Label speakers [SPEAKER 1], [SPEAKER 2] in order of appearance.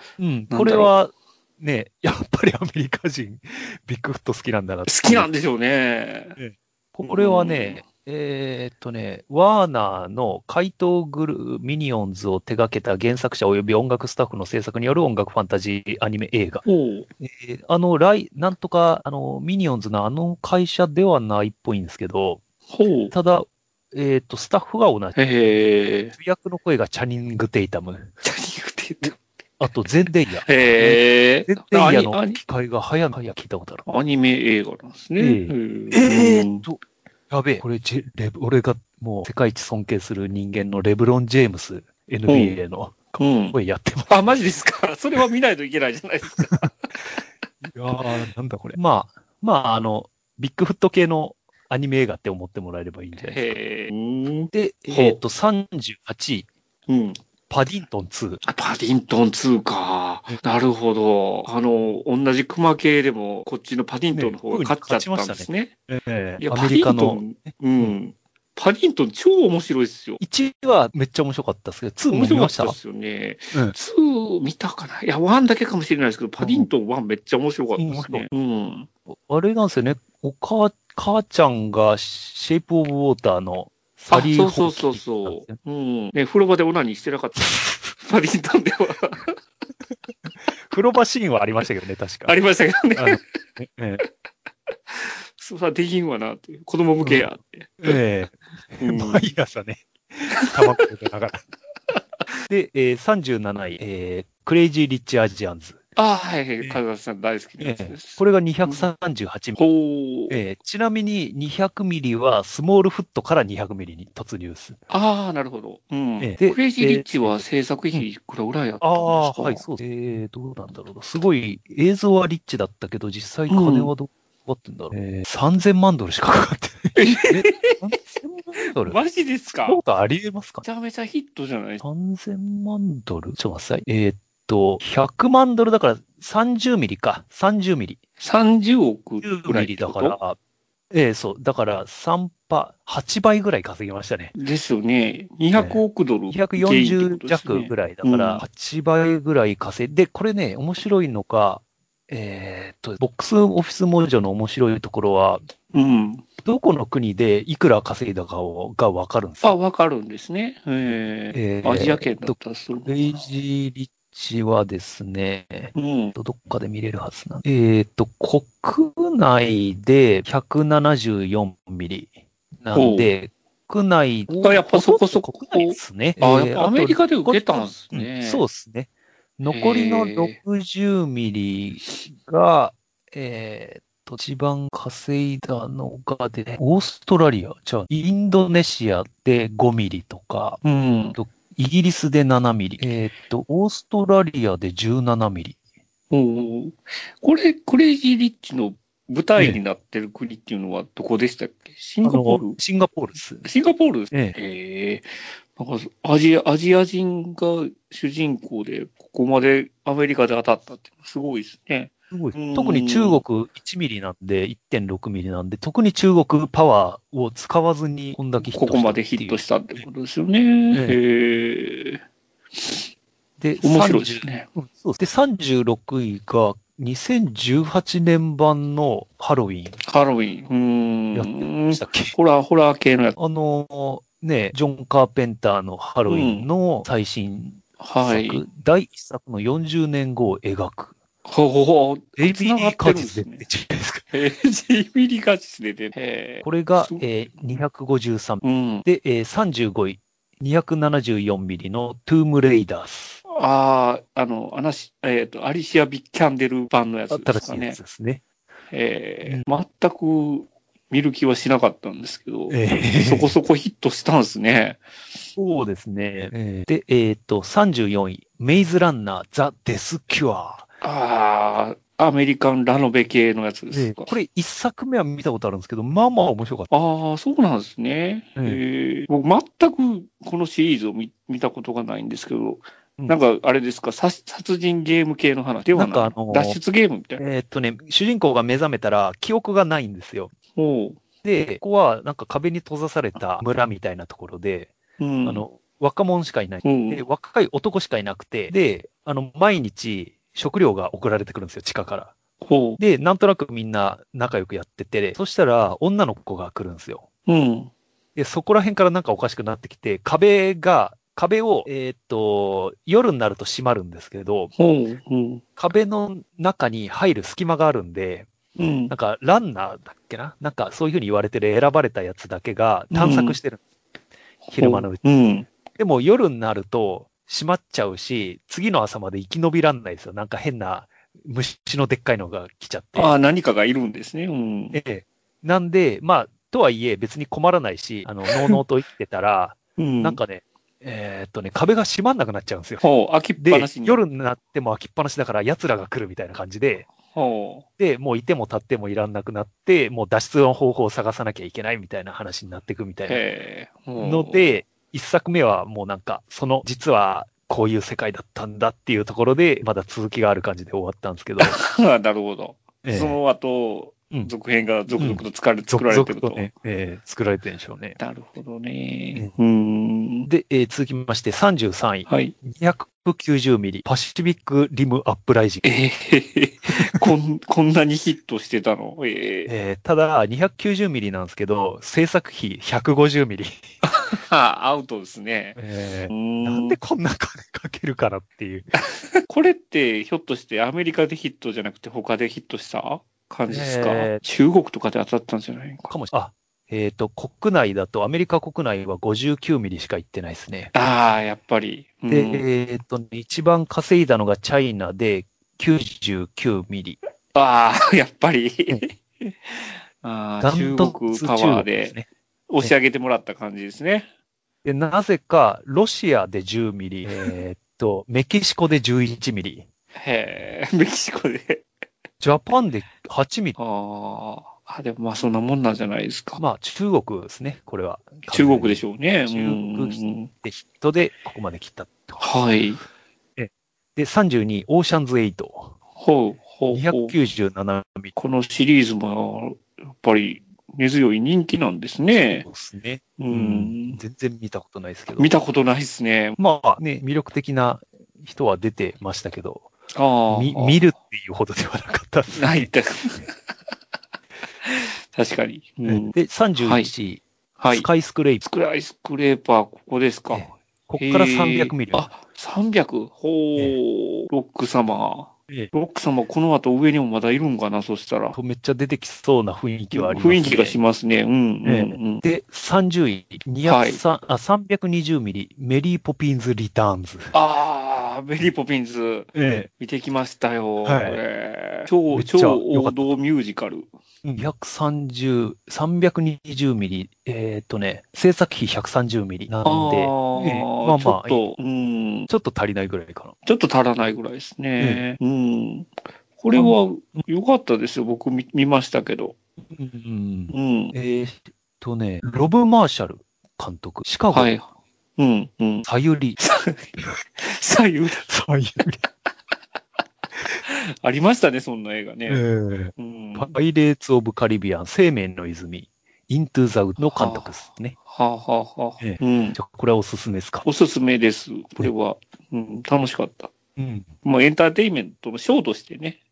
[SPEAKER 1] ん、
[SPEAKER 2] ろう
[SPEAKER 1] これは、ね、やっぱりアメリカ人、ビッグフット好きなんだな
[SPEAKER 2] 好きなんんでしょうね。
[SPEAKER 1] これはね、えーっとね、ワーナーの怪盗グルミニオンズを手掛けた原作者及び音楽スタッフの制作による音楽ファンタジーアニメ映画。
[SPEAKER 2] おう
[SPEAKER 1] えーあの、来、なんとか、あの、ミニオンズのあの会社ではないっぽいんですけど、
[SPEAKER 2] ほう。
[SPEAKER 1] ただ、えーっと、スタッフが同じ。
[SPEAKER 2] へえ。
[SPEAKER 1] 主役の声がチャニング・テイタム。
[SPEAKER 2] ジャニーグテイト
[SPEAKER 1] あと、ゼンデイヤ。
[SPEAKER 2] へえ。
[SPEAKER 1] ゼンデイヤ
[SPEAKER 2] アニア
[SPEAKER 1] の
[SPEAKER 2] ニ
[SPEAKER 1] 機会が早々聞いたことある。
[SPEAKER 2] アニメ映画なんですね。
[SPEAKER 1] ええ
[SPEAKER 2] うん
[SPEAKER 1] え
[SPEAKER 2] う
[SPEAKER 1] ー
[SPEAKER 2] ん
[SPEAKER 1] っと、やべえ。これジェレブ、俺がもう世界一尊敬する人間のレブロン・ジェームス、NBA の
[SPEAKER 2] うん。
[SPEAKER 1] 声やってます。
[SPEAKER 2] あ、マジですか。 それは見ないといけないじゃないですか。
[SPEAKER 1] いやー、なんだこれ。まあ、まあ、あの、ビッグフット系のアニメ映画って思ってもらえればいいんじゃないですか。
[SPEAKER 2] へえ。うん
[SPEAKER 1] で、
[SPEAKER 2] ほう
[SPEAKER 1] えーっと、38位、
[SPEAKER 2] うん。
[SPEAKER 1] パディントン2。
[SPEAKER 2] あパディントン2か。なるほど。あの、同じ熊系でも、こっちのパディントンの方が勝っちゃったんですね。
[SPEAKER 1] え
[SPEAKER 2] いや、
[SPEAKER 1] ア
[SPEAKER 2] パ
[SPEAKER 1] メ
[SPEAKER 2] デ
[SPEAKER 1] リ
[SPEAKER 2] ィ
[SPEAKER 1] カ
[SPEAKER 2] ント
[SPEAKER 1] の。
[SPEAKER 2] ン、うん。パディントン超面白いですよ。
[SPEAKER 1] 1はめっちゃ面白かったですけど、2も
[SPEAKER 2] 面
[SPEAKER 1] 見
[SPEAKER 2] 白か
[SPEAKER 1] ま
[SPEAKER 2] っ
[SPEAKER 1] した
[SPEAKER 2] た
[SPEAKER 1] う
[SPEAKER 2] ですよね。
[SPEAKER 1] うん
[SPEAKER 2] 2見たかないや、1だけかもしれないですけど、パディントン1めっちゃ面白かったですね。うん。
[SPEAKER 1] あれなんですよね。お母、母ちゃんがシェイプオブウォーターのサリー
[SPEAKER 2] あそうそうそう
[SPEAKER 1] ホーキンだったんですよね
[SPEAKER 2] そう。うん。ね、風呂場でオナニーしてなかった。 パディントンでは
[SPEAKER 1] 風呂場シーンはありましたけどね、確か。
[SPEAKER 2] ありましたけど
[SPEAKER 1] あ
[SPEAKER 2] ね。
[SPEAKER 1] のええ
[SPEAKER 2] そうさ、できんわなっていう。子供向けやって。
[SPEAKER 1] ええ
[SPEAKER 2] うん
[SPEAKER 1] 毎朝ね、タバコ吸いながら。で、えー、37位、えークレイジー・リッチ・アジアンズ。
[SPEAKER 2] ああ、はいはい。金沢さん大好きなや
[SPEAKER 1] え
[SPEAKER 2] つ
[SPEAKER 1] え
[SPEAKER 2] です。
[SPEAKER 1] これが238ミリ。
[SPEAKER 2] ほう。
[SPEAKER 1] ええちなみに200ミリはスモールフットから200ミリに突入する。
[SPEAKER 2] ああ、なるほど。うん。
[SPEAKER 1] ええ
[SPEAKER 2] クレイジーリッチは制作費いくらぐらいやったん
[SPEAKER 1] ああ、は
[SPEAKER 2] で
[SPEAKER 1] い、
[SPEAKER 2] すか
[SPEAKER 1] そうです。ええどうなんだろうな。すごい、映像はリッチだったけど、実際金はどうかかってんだろう。ええ3000万ドルしかかかってない。え3000万ドル
[SPEAKER 2] マジですか
[SPEAKER 1] そうとありえますか
[SPEAKER 2] めちゃめちゃヒットじゃない
[SPEAKER 1] 3000万ドルちょっと待ってください。えーっと、100万ドルだから30ミリか。30ミリ。
[SPEAKER 2] ?30 億ぐ
[SPEAKER 1] 10
[SPEAKER 2] らい
[SPEAKER 1] ミ
[SPEAKER 2] っ
[SPEAKER 1] リ
[SPEAKER 2] て
[SPEAKER 1] だ
[SPEAKER 2] こ
[SPEAKER 1] か
[SPEAKER 2] と
[SPEAKER 1] ら、ええそう。だから3パ、8倍ぐらい稼ぎましたね。
[SPEAKER 2] ですよね。200億ドル原因ってこと
[SPEAKER 1] 240
[SPEAKER 2] ですね。
[SPEAKER 1] 弱ぐらいだから、
[SPEAKER 2] うん
[SPEAKER 1] 8倍ぐらい稼いで、これね、面白いのが、えーっと、ボックスオフィスモージョの面白いところは、
[SPEAKER 2] うん。
[SPEAKER 1] どこの国でいくら稼いだかをがわかるんです
[SPEAKER 2] あ、
[SPEAKER 1] よ。
[SPEAKER 2] わかるんですね。え
[SPEAKER 1] え
[SPEAKER 2] え
[SPEAKER 1] え
[SPEAKER 2] アジア圏だったらするの
[SPEAKER 1] クレイジーリッチはですね、
[SPEAKER 2] うん。
[SPEAKER 1] どっかで見れるはずなんえっ、と、国内で174ミリなんで、国内
[SPEAKER 2] あやっぱそこそこ
[SPEAKER 1] ほとんど国内ですね。
[SPEAKER 2] あ、
[SPEAKER 1] え
[SPEAKER 2] やっ
[SPEAKER 1] ー
[SPEAKER 2] ぱアメリカで受けたんです
[SPEAKER 1] うん
[SPEAKER 2] ね。
[SPEAKER 1] そうですね。残りの60ミリが、えっ、と、一番稼いだのがで、オーストラリア、じゃあ、インドネシアで5ミリとか、
[SPEAKER 2] うん。
[SPEAKER 1] イギリスで7ミリ、えっ、と、オーストラリアで17ミリ。
[SPEAKER 2] うん。これ、クレイジーリッチの舞台になってる国っていうのはどこでしたっけシンガポー
[SPEAKER 1] あのシンガポールです。
[SPEAKER 2] ルシンガポールですね
[SPEAKER 1] え
[SPEAKER 2] え
[SPEAKER 1] え。
[SPEAKER 2] えなんかアジア、アジア人が主人公で、ここまでアメリカで当たったって、すごいですね。
[SPEAKER 1] すごい
[SPEAKER 2] うん
[SPEAKER 1] 特に中国1ミリなんで、1.6ミリなんで、特に中国パワーを使わずに、こんだけヒッ
[SPEAKER 2] こ
[SPEAKER 1] トした
[SPEAKER 2] こまでヒットしたってことですよね。へえ
[SPEAKER 1] ていうで、
[SPEAKER 2] 面白いです
[SPEAKER 1] 30
[SPEAKER 2] ね。
[SPEAKER 1] うんそうですで36位が、2018年版のハロウィン
[SPEAKER 2] ハロウィ
[SPEAKER 1] やって
[SPEAKER 2] ン。う
[SPEAKER 1] で
[SPEAKER 2] ん
[SPEAKER 1] し。たっけ、
[SPEAKER 2] ホラー、ホラー系のやつ。
[SPEAKER 1] あのーね、ジョン・カーペンターのハロウィンの最新作、
[SPEAKER 2] はい。
[SPEAKER 1] 第1作の40年後を描く。
[SPEAKER 2] ほうほうほう。
[SPEAKER 1] エビ
[SPEAKER 2] 繋がって
[SPEAKER 1] カ
[SPEAKER 2] るんで
[SPEAKER 1] ジス
[SPEAKER 2] す
[SPEAKER 1] で
[SPEAKER 2] ね
[SPEAKER 1] 出。てるじゃないですか。
[SPEAKER 2] へえジミリガチスで出てへえ
[SPEAKER 1] これが
[SPEAKER 2] そう、
[SPEAKER 1] えー、253
[SPEAKER 2] うん。
[SPEAKER 1] で、えー35位、274ミリのトゥームレイダース。
[SPEAKER 2] ああ、あの、アナシ、えっ、と、アリシア・ビッキャンデル版のやつで
[SPEAKER 1] 新
[SPEAKER 2] す
[SPEAKER 1] し
[SPEAKER 2] か
[SPEAKER 1] いや
[SPEAKER 2] ね
[SPEAKER 1] つ。ですね。
[SPEAKER 2] えー全く見る気はしなかったんですけど、
[SPEAKER 1] え
[SPEAKER 2] そこそこヒットしたんですね。
[SPEAKER 1] そうですね。で、えっ、と、34位、メイズランナー、ザ・デス・キュア。
[SPEAKER 2] ああ、アメリカンラノベ系のやつです
[SPEAKER 1] で、
[SPEAKER 2] か。
[SPEAKER 1] これ一作目は見たことあるんですけど、まあまあ面白かっ
[SPEAKER 2] ああ、そうなんですね。
[SPEAKER 1] うん
[SPEAKER 2] えー、僕、全くこのシリーズを見見たことがないんですけど、
[SPEAKER 1] うん
[SPEAKER 2] なんかあれですか、殺殺人ゲーム系の話ではな
[SPEAKER 1] ないんかあのー
[SPEAKER 2] 脱出ゲームみたい
[SPEAKER 1] た。
[SPEAKER 2] な。
[SPEAKER 1] えーっとね、主人公が目覚めたら記憶がないんですよ。
[SPEAKER 2] おう
[SPEAKER 1] で、ここはなんか壁に閉ざされた村みたいなところで、
[SPEAKER 2] うん、
[SPEAKER 1] あの、若者しかいない。
[SPEAKER 2] うん、
[SPEAKER 1] で、若い男しかいなくて、で、あの、毎日食料が送られてくるんですよ、地下から。
[SPEAKER 2] ほ
[SPEAKER 1] で、なんとなくみんな仲良くやってて、そしたら女の子が来るんですよ。
[SPEAKER 2] う。うん。
[SPEAKER 1] で、そこら辺からなんかおかしくなってきて、壁が、壁を、えーっと、夜になると閉まるんですけど、
[SPEAKER 2] ほう。うん。
[SPEAKER 1] 壁の中に入る隙間があるんで、
[SPEAKER 2] うん
[SPEAKER 1] なん。かランナーだっけななんかそういうふうに言われてる選ばれたやつだけが探索してる。昼間のうち。
[SPEAKER 2] うん。
[SPEAKER 1] でも夜になると閉まっちゃうし、次の朝まで生き延びらんないですよ。なんか変な虫のでっかいのが来ちゃって。
[SPEAKER 2] ああ、何かがいるんですね。うん。
[SPEAKER 1] ええなんで、まあ、とはいえ別に困らないし、 あの、のうのうと生きてたら、
[SPEAKER 2] うん、
[SPEAKER 1] なん、かね、えーっとね、壁が閉まんなくなっちゃうんですよ。
[SPEAKER 2] ほう、開きっぱ
[SPEAKER 1] で
[SPEAKER 2] なし、に。
[SPEAKER 1] 夜になっても開きっぱなしだから奴らが来るみたいな感じで、
[SPEAKER 2] ほ
[SPEAKER 1] で、もういても立ってもいらんなくなって、もう脱出の方法を探さなきゃいけないみたいな話になっていくみた
[SPEAKER 2] う。
[SPEAKER 1] いな
[SPEAKER 2] へえ。ほう
[SPEAKER 1] の、で、一作目はもうなんか、その実はこういう世界だったんだっていうところで、まだ続きがある感じで終わったんです けど、
[SPEAKER 2] なるほど。
[SPEAKER 1] ええ
[SPEAKER 2] その後、
[SPEAKER 1] うん
[SPEAKER 2] 続編が続々と作られ,、
[SPEAKER 1] 続
[SPEAKER 2] 作られてる
[SPEAKER 1] 々
[SPEAKER 2] と。
[SPEAKER 1] とね、ええ作られてるんでしょうね。
[SPEAKER 2] なるほどね。うん。
[SPEAKER 1] で、えー続きまして33位、
[SPEAKER 2] はい。
[SPEAKER 1] 290ミリ、パシフィックリムアップライジング。
[SPEAKER 2] ええ こん、こんなにヒットしてたのええ
[SPEAKER 1] えーただ、290ミリなんですけど、制作費150ミリ。
[SPEAKER 2] あアウトですね。
[SPEAKER 1] え
[SPEAKER 2] う
[SPEAKER 1] ー
[SPEAKER 2] ん
[SPEAKER 1] なんでこんな金かけるからっていう。
[SPEAKER 2] これって、ひょっとしてアメリカでヒットじゃなくて、他でヒットした感じですか、
[SPEAKER 1] えー
[SPEAKER 2] 中国とかで当たったんじゃないの
[SPEAKER 1] か
[SPEAKER 2] か。
[SPEAKER 1] もしあ、えっ、と、国内だと、アメリカ国内は59ミリしか行ってないですね。
[SPEAKER 2] ああ、やっぱり。うん
[SPEAKER 1] で、えっ、と、一番稼いだのがチャイナで99ミリ。
[SPEAKER 2] ああ、 やっぱり。ああ、
[SPEAKER 1] ダ
[SPEAKER 2] 中
[SPEAKER 1] ント
[SPEAKER 2] 国
[SPEAKER 1] ツ
[SPEAKER 2] パワー
[SPEAKER 1] で
[SPEAKER 2] です
[SPEAKER 1] ね。
[SPEAKER 2] 押し上げてもらった感じですね。
[SPEAKER 1] で、なぜか、ロシアで10ミリ、えっ、と、メキシコで11ミリ、
[SPEAKER 2] へえ、メキシコで。
[SPEAKER 1] ジャパンで8ミリ。
[SPEAKER 2] ああ、あでもまあそんなもんなんじゃないですか。
[SPEAKER 1] まあ、中国ですね、これは。
[SPEAKER 2] 中国で
[SPEAKER 1] し
[SPEAKER 2] しょうね。
[SPEAKER 1] 中国
[SPEAKER 2] うんうんうん
[SPEAKER 1] でヒットで、ここまで来たと。
[SPEAKER 2] はい。
[SPEAKER 1] で、32、オーシャンズ8。
[SPEAKER 2] ほう、ほう、ほう。
[SPEAKER 1] 297ミリ
[SPEAKER 2] このシリーズも、やっぱり根強い人気なんですね
[SPEAKER 1] そ。うですね。
[SPEAKER 2] う
[SPEAKER 1] うんん。全然見たことないですけど。
[SPEAKER 2] 見たことないですね。
[SPEAKER 1] まあね、魅力的な人は出てましたけど、
[SPEAKER 2] ああ。
[SPEAKER 1] み見るっていうほどではなかったですね。
[SPEAKER 2] ない って。確かに。うん。
[SPEAKER 1] で、31、
[SPEAKER 2] はいはい
[SPEAKER 1] ス。カイスクレイプ。
[SPEAKER 2] スクライスクレーパー、ここですか。
[SPEAKER 1] えこっから300ミリ
[SPEAKER 2] へー。あ、300。ほう、ロック様。
[SPEAKER 1] ええ
[SPEAKER 2] ロック様、この後上にもまだいるんかな、そしたら。
[SPEAKER 1] とめっちゃ出てきそうな雰囲気はあります、ね。
[SPEAKER 2] 雰囲気がしますね。うん、うん、
[SPEAKER 1] ええ
[SPEAKER 2] うん。
[SPEAKER 1] で、30位、203
[SPEAKER 2] はい
[SPEAKER 1] あ320ミリ、メリーポピンズ・リターンズ。
[SPEAKER 2] ああ、メリーポピンズ、
[SPEAKER 1] え
[SPEAKER 2] 見てきましたよ。
[SPEAKER 1] はい
[SPEAKER 2] えー
[SPEAKER 1] め
[SPEAKER 2] 超、
[SPEAKER 1] っちゃ
[SPEAKER 2] 超
[SPEAKER 1] 良か
[SPEAKER 2] 王
[SPEAKER 1] った
[SPEAKER 2] 道ミュージカル。
[SPEAKER 1] え230、320ミリ、えっ、とね、制作費130ミリなんで、
[SPEAKER 2] ー
[SPEAKER 1] ええまあ
[SPEAKER 2] ちょ
[SPEAKER 1] ま
[SPEAKER 2] っ
[SPEAKER 1] あ、
[SPEAKER 2] と、うん、
[SPEAKER 1] ちょっと足りないぐらいかな。
[SPEAKER 2] ちょっと足らないぐらいですね。うん。これは良かったですよ。僕見見ましたけど。
[SPEAKER 1] うん
[SPEAKER 2] うん。
[SPEAKER 1] えーっとね、ロブ・マーシャル監督、シカゴ、
[SPEAKER 2] はい。うん、うん。
[SPEAKER 1] さゆり、
[SPEAKER 2] 左右。
[SPEAKER 1] さゆり、
[SPEAKER 2] ありましたね、そんな映画
[SPEAKER 1] え
[SPEAKER 2] ね。
[SPEAKER 1] ー
[SPEAKER 2] うん、は
[SPEAKER 1] パイレーツ・オブ・カリビアン、生命の泉、イントゥ・ザ・ウッドの監督ですね。
[SPEAKER 2] あ、はあはあ
[SPEAKER 1] え
[SPEAKER 2] うん
[SPEAKER 1] じ。ゃあこれはおすすめですか。
[SPEAKER 2] おすすめです。これは、うん、楽しかった。
[SPEAKER 1] うん。
[SPEAKER 2] もうエンターテインメントのショーとしてね、